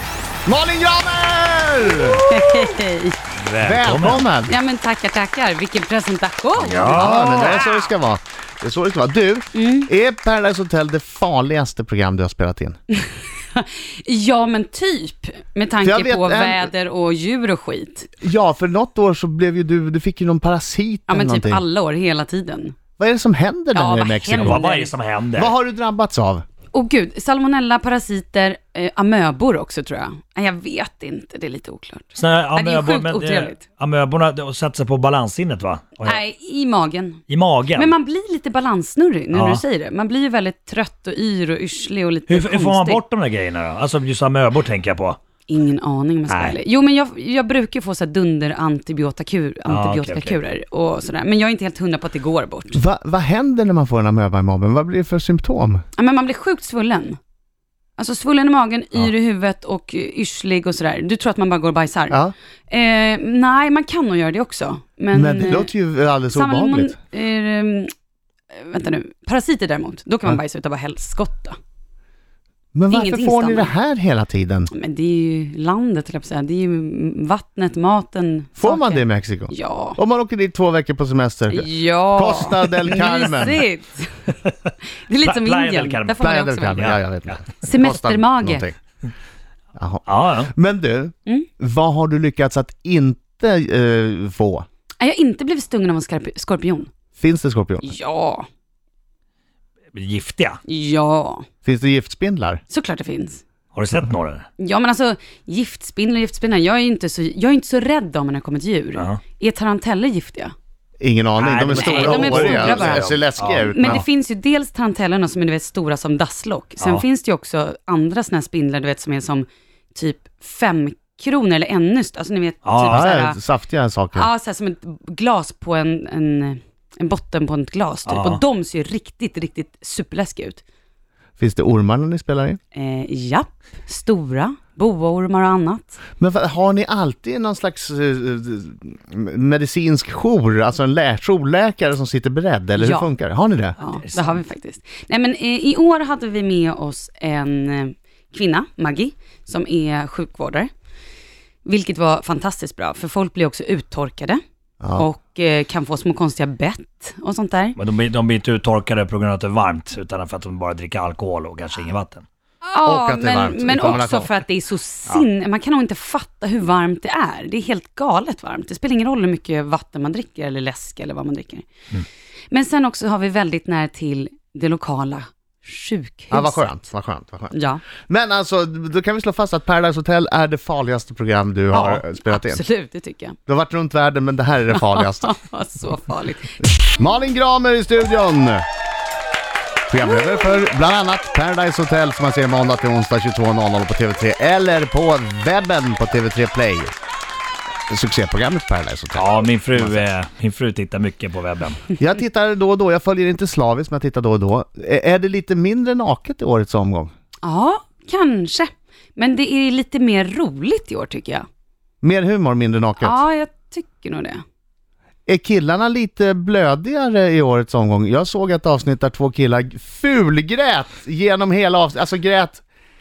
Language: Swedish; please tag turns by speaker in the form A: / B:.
A: Malin Gramer!
B: Hej!
A: Välkommen!
B: Ja men tackar, tackar. Vilken presentation.
A: Ja, men det är så det ska vara. Det är så det ska vara. Du,
B: Mm.
A: är Paradise Hotel det farligaste program du har spelat in?
B: Mm. Ja, men typ. Med
A: Jag
B: tanke
A: vet
B: på
A: en-
B: väder och djur och skit.
A: Ja, för något år så blev ju du, du fick ju någon parasit
B: Ja
A: eller
B: men typ
A: någonting.
B: alla år, hela tiden.
A: Vad är det som händer där
B: Ja,
A: nere i
B: vad
A: Mexiko?
B: händer?
C: Vad, vad är det som händer?
A: Vad har du drabbats av?
B: Och gud, salmonella, parasiter, eh, amöbor också tror jag. Nej, jag vet inte, det är lite oklart.
C: Såna här
B: Ja, det är
C: amöbor,
B: sjukt
C: men, eh,
B: otrevligt.
C: Amöborna de sätter sig på balanssinnet va? Och-
B: Nej, i magen.
C: I magen?
B: Men man blir lite balanssnurrig nu
C: Ja.
B: när du säger det. Man blir ju väldigt trött och yr och yrslig och lite
C: hur, hur får man
B: konstig.
C: bort de där grejerna då? Alltså just amöbor tänker jag på.
B: Ingen aning om jag ska vara
C: Nej. Ah,
B: ärlig. Jo men jag, jag brukar ju få så här dunder antibiotikakur,
C: okej,
B: antibiotikakurer och sådär. Men jag är inte helt hundra på att det går bort.
A: Va, vad händer när man får en amöba i magen? Vad blir det för symptom?
B: Ja, men man blir sjukt svullen. Alltså svullen i magen, yr i huvudet och eh, yrslig och sådär. Du tror att man bara går och bajsar.
A: Ja,
B: Eh, nej, man kan nog göra det också. Men, eh,
A: men, det låter ju alldeles obehagligt.
B: obehagligt. ehm, Vänta nu, parasiter däremot, då kan man
A: Ja.
B: bajsa utav bara helskotta.
A: Men varför
B: ingenting
A: får ni det
B: stannar.
A: här hela tiden?
B: Men det är ju landet, höll jag på att säga. Det är ju mm, vattnet, maten.
A: Får
B: saker.
A: man det i Mexiko?
B: Ja.
A: Om man åker dit två veckor på semester?
B: Ja.
A: Costa del Carmen.
B: Mysigt. Det är lite som
C: Pla- Playa del
B: Indien.
C: Carmen.
B: Där får man
A: Playa
B: också
A: del Carmen,
B: välja.
A: ja jag vet inte. Kostar
B: Semestermage.
A: någonting. Jaha.
C: Ja, ja.
A: Men du,
B: Mm.
A: vad har du lyckats att inte eh, få?
B: Nej, Jag har inte blivit stungen av en skorp- skorpion.
A: Finns det skorpion?
B: Ja.
C: Giftiga.
B: Ja.
A: Finns det giftspindlar?
B: Såklart det finns.
C: Har du sett några?
B: Ja men alltså, giftspindlar, giftspindlar. Jag är ju inte så, jag är inte så rädd om när det kommer ett djur.
C: Ja.
B: Är taranteller giftiga?
A: Ingen aning,
C: Nej,
A: de är
C: nej,
A: stora
B: de är
A: och
B: stora bara.
A: åriga. Ser läskiga
C: Ja.
A: ut.
B: Men det
A: ja.
B: finns ju dels tarantellerna som är du vet, stora som dasslock. Sen
C: Ja.
B: finns det ju också andra sådana här spindlar du vet som är som typ fem kronor eller ännu st- Alltså ni vet,
C: Ja,
B: typ såhär,
A: ja, saftiga saker.
B: ja, såhär som ett glas på en, en, en botten på ett glas typ.
C: Ja.
B: Och de ser ju riktigt, riktigt superläskiga ut.
A: Finns det ormar när ni spelar in?
B: Eh, ja, stora, boaormar och annat.
A: Men vad- har ni alltid någon slags eh, eh, medicinsk jour, alltså en lä- jourläkare som sitter beredd, eller hur
B: Ja.
A: funkar det? Har ni det?
B: Ja, det har vi faktiskt. Nej, men eh, i år hade vi med oss en eh, kvinna, Maggie, som är sjukvårdare. Vilket var fantastiskt bra, för folk blir också uttorkade
A: Ja.
B: och eh, kan få små konstiga bett och sånt där.
C: Men de, blir- de blir inte uttorkade på grund av att det är varmt, utan för att de bara dricker alkohol och kanske inget vatten.
B: Ja,
A: Och att det är varmt i
B: men, men också
A: kombination.
B: för att det är så sin... Man kan nog inte fatta hur varmt det är. Det är helt galet varmt. Det spelar ingen roll hur mycket vatten man dricker eller läsk eller vad man dricker.
A: Mm.
B: Men sen också har vi väldigt nära till det lokala sjukhuset.
A: Ja, vad skönt, vad skönt, vad skönt.
B: Ja.
A: Men alltså, då kan vi slå fast att Paradise Hotel är det farligaste program du har eh, spelat in.
B: Absolut, det tycker jag.
A: Du har varit runt världen, men det här är det farligaste.
B: Ja, så farligt.
A: Malin Gramer i studion! Programledare för bland annat Paradise Hotel som man ser måndag till onsdag 22.00 på TV3 eller på webben på TV3 Play. Succéprogrammet Paradise Hotel.
C: Ja, min fru, eh, min fru tittar mycket på webben.
A: Jag tittar då och då, jag följer inte slaviskt men jag tittar då och då. Ä- Är det lite mindre naket i årets omgång?
B: Ja, kanske. Men det är lite mer roligt i år tycker jag.
A: Mer humor, mindre naket?
B: Ja, jag tycker nog det.
A: Är killarna lite blödigare i årets omgång? Jag såg ett avsnitt där två killar fulgrät genom hela avsnittet, alltså grät